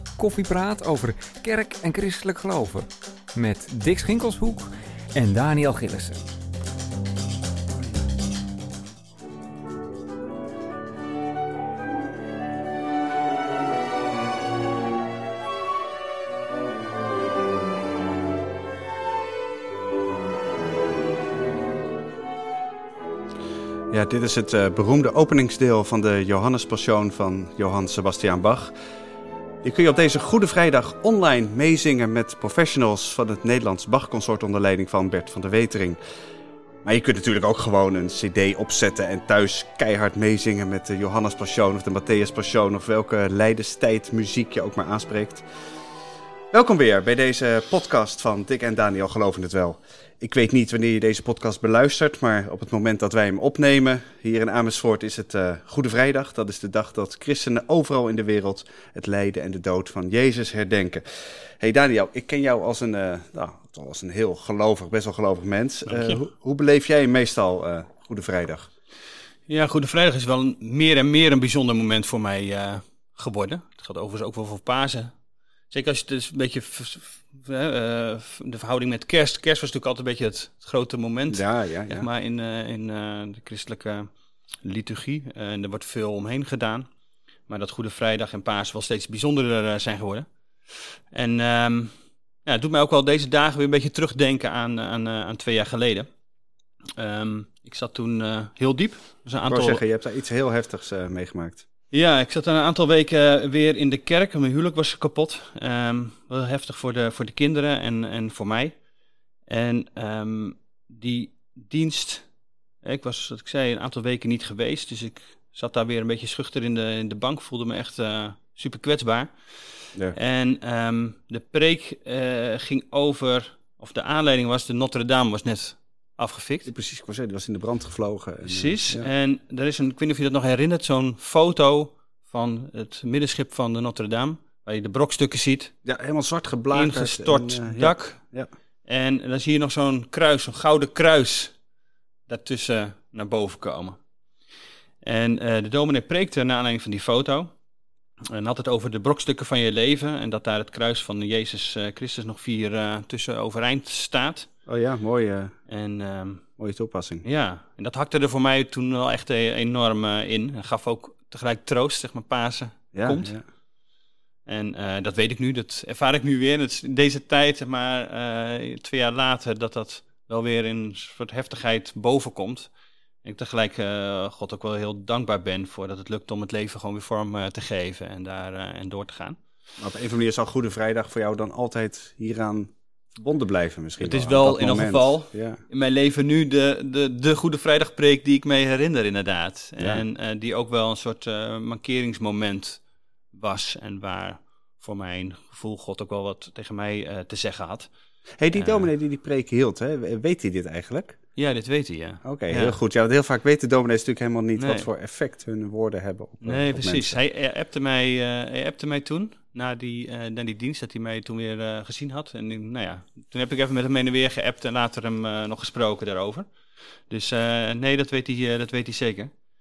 Koffiepraat over kerk en christelijk geloven. Met Dick Schinkelshoek en Daniel Gillissen. Dit is het uh, beroemde openingsdeel van de Johannespassion van Johann Sebastian Bach. Die kun je op deze Goede Vrijdag online meezingen met professionals van het Nederlands Bach-consort onder leiding van Bert van der Wetering. Maar je kunt natuurlijk ook gewoon een cd opzetten en thuis keihard meezingen met de Johannes Passion of de Matthäus Passion of welke Leidenstijd muziek je ook maar aanspreekt. Welkom weer bij deze podcast van Dick en Daniel Geloven het Wel. Ik weet niet wanneer je deze podcast beluistert, maar op het moment dat wij hem opnemen, hier in Amersfoort, is het uh, Goede Vrijdag. Dat is de dag dat christenen overal in de wereld het lijden en de dood van Jezus herdenken. Hey Daniel, ik ken jou als een, uh, nou, als een heel gelovig, best wel gelovig mens. Uh, hoe, hoe, beleef jij meestal Goede Vrijdag? Ja, Goede Vrijdag is wel meer en meer een bijzonder moment voor mij geworden. Het gaat overigens ook wel voor Pasen. Zeker als je het dus een beetje uh, de verhouding met kerst. Kerst was natuurlijk altijd een beetje het, grote moment. Ja, ja, ja. Zeg maar in, uh, in uh, de christelijke liturgie. en er wordt veel omheen gedaan. Maar dat Goede Vrijdag en Paas wel steeds bijzonderder zijn geworden. En um, ja, het doet mij ook wel deze dagen weer een beetje terugdenken aan, aan, aan twee jaar geleden. Um, ik zat toen heel diep. Dus een aantal... Ik zeggen, je hebt daar iets heel heftigs meegemaakt. Ja, ik zat een aantal weken weer in de kerk. Mijn huwelijk was kapot. Um, wel heftig voor de, voor de kinderen en, en voor mij. En um, die dienst, ik was, wat ik zei, een aantal weken niet geweest. Dus ik zat daar weer een beetje schuchter in de, in de bank. Voelde me echt uh, super kwetsbaar. Ja. En um, de preek uh, ging over, of de aanleiding was, de Notre Dame was net afgefikt. precies, ik was die was in de brand gevlogen. En, precies, en er is een, ik weet niet of je dat nog herinnert, zo'n foto van het middenschip van de Notre Dame, waar je de brokstukken ziet. Ja, helemaal zwart geblakerd. Ingestort en, uh, dak. Ja, ja. En dan zie je nog zo'n kruis, zo'n gouden kruis, daartussen naar boven komen. En uh, de dominee preekte naar aanleiding van die foto. En had het over de brokstukken van je leven. En dat daar het kruis van Jezus Christus nog vier tussen overeind staat. Oh ja, mooie, en, um, mooie toepassing. Ja, en dat hakte er voor mij toen wel echt enorm uh, in. En gaf ook tegelijk troost, zeg maar, Pasen ja, komt. Ja. En uh, dat weet ik nu, dat ervaar ik nu weer. Het in deze tijd, maar uh, twee jaar later, dat dat wel weer in een soort heftigheid bovenkomt. En ik tegelijk uh, God ook wel heel dankbaar ben voor dat het lukt om het leven gewoon weer vorm te geven en daar en door te gaan. Maar op een of andere manier zal Goede Vrijdag voor jou dan altijd hieraan verbonden blijven misschien. Het is wel, in ieder geval ja. in mijn leven nu de, de, de Goede Vrijdagpreek die ik me herinner inderdaad. En uh, die ook wel een soort uh, mankeringsmoment was en waar voor mijn gevoel God ook wel wat tegen mij uh, te zeggen had. hey, die dominee die die preek hield, hè, weet hij dit eigenlijk? Ja, dit weet hij, ja. Oké, heel goed. Ja, want heel vaak weten dominees natuurlijk helemaal niet nee. wat voor effect hun woorden hebben op Nee, op precies. Hij, hij, appte mij, hij appte mij toen na die, uh, die dienst dat hij mij toen weer uh, gezien had. En nou ja, toen heb ik even met hem heen en weer geappt en later hem uh, nog gesproken daarover. Dus nee, dat weet hij, dat weet hij zeker.